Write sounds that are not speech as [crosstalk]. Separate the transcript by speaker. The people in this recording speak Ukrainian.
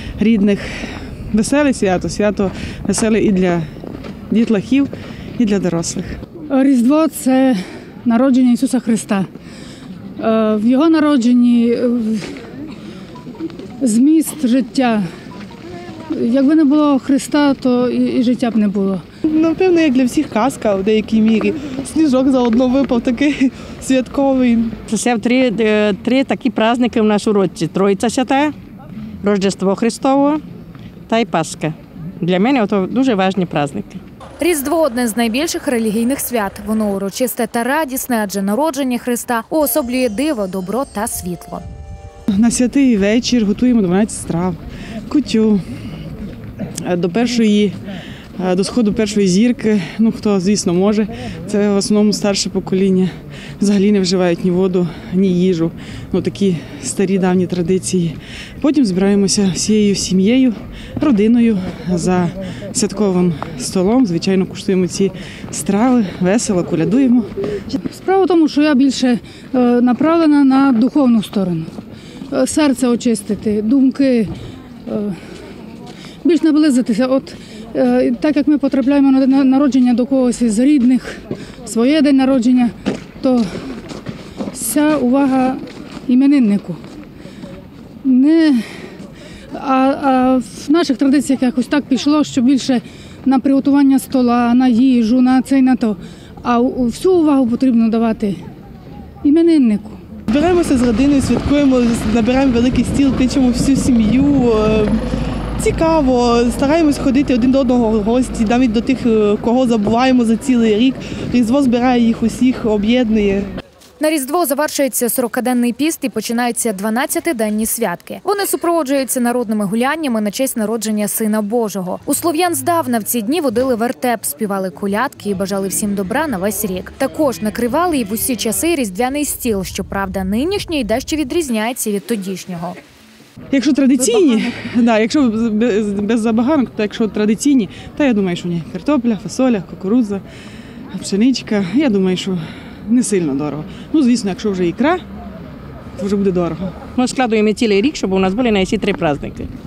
Speaker 1: рідних. Веселе свято, свято веселе і для дітлахів, і для дорослих.
Speaker 2: Різдво це народження Ісуса Христа. Е, В Його народженні е, зміст життя. Якби не було Христа, то і і життя б не було.
Speaker 3: Напевно, як для всіх казка в деякій мірі. Сніжок заодно випав такий [laughs] святковий.
Speaker 4: Це ще три, е, три такі праздники в нас у році: Троїця Свята, Рождество Христово та й Пасха. Для мене це дуже важливі праздники.
Speaker 5: Різдво одне з найбільших релігійних свят. Воно урочисте та радісне, адже народження Христа уособлює диво, добро та світло.
Speaker 1: На святий вечір готуємо 12 страв, кутю. Е, До першої, е, до сходу першої зірки, ну хто, звісно, може. Це в основному старше покоління. Взагалі не вживають ні воду, ні їжу. Ну такі старі давні традиції. Потім збираємося всією сім'єю, родиною за святковим столом. Звичайно, куштуємо ці страви, весело, колядуємо.
Speaker 2: Справа в тому, що я більше е, направлена на духовну сторону. Серце очистити, думки, більш наблизитися. От е, так як ми потрапляємо на день народження до когось із рідних, своє день народження, то вся увага імениннику. Не, а, а в наших традиціях якось так пішло, що більше на приготування стола, на їжу, на це і на то. А всю увагу потрібно давати імениннику.
Speaker 3: Збираємося з родиною, святкуємо, набираємо великий стіл, кличемо всю сім'ю. Цікаво, стараємось ходити один до одного в гості, навіть до тих, е, кого забуваємо за цілий рік. Різдво збирає їх усіх, об'єднує.
Speaker 5: На Різдво завершується 40-денний піст і починаються 12-денні святки. Вони супроводжуються народними гуляннями на честь народження Сина Божого. У слов'ян здавна в ці дні водили вертеп, співали колядки і бажали всім добра на весь рік. Також накривали і в усі часи різдвяний стіл. Щоправда, нинішній дещо відрізняється від тодішнього.
Speaker 1: Якщо традиційні, да, якщо без, без забаганок, то якщо традиційні, то я думаю, що ні. Картопля, фасоля, кукурудза, пшеничка. Я думаю, що не сильно дорого. Ну, звісно, якщо вже ікра, то вже буде дорого.
Speaker 4: Ми складуємо цілий рік, щоб у нас були на ці три праздники.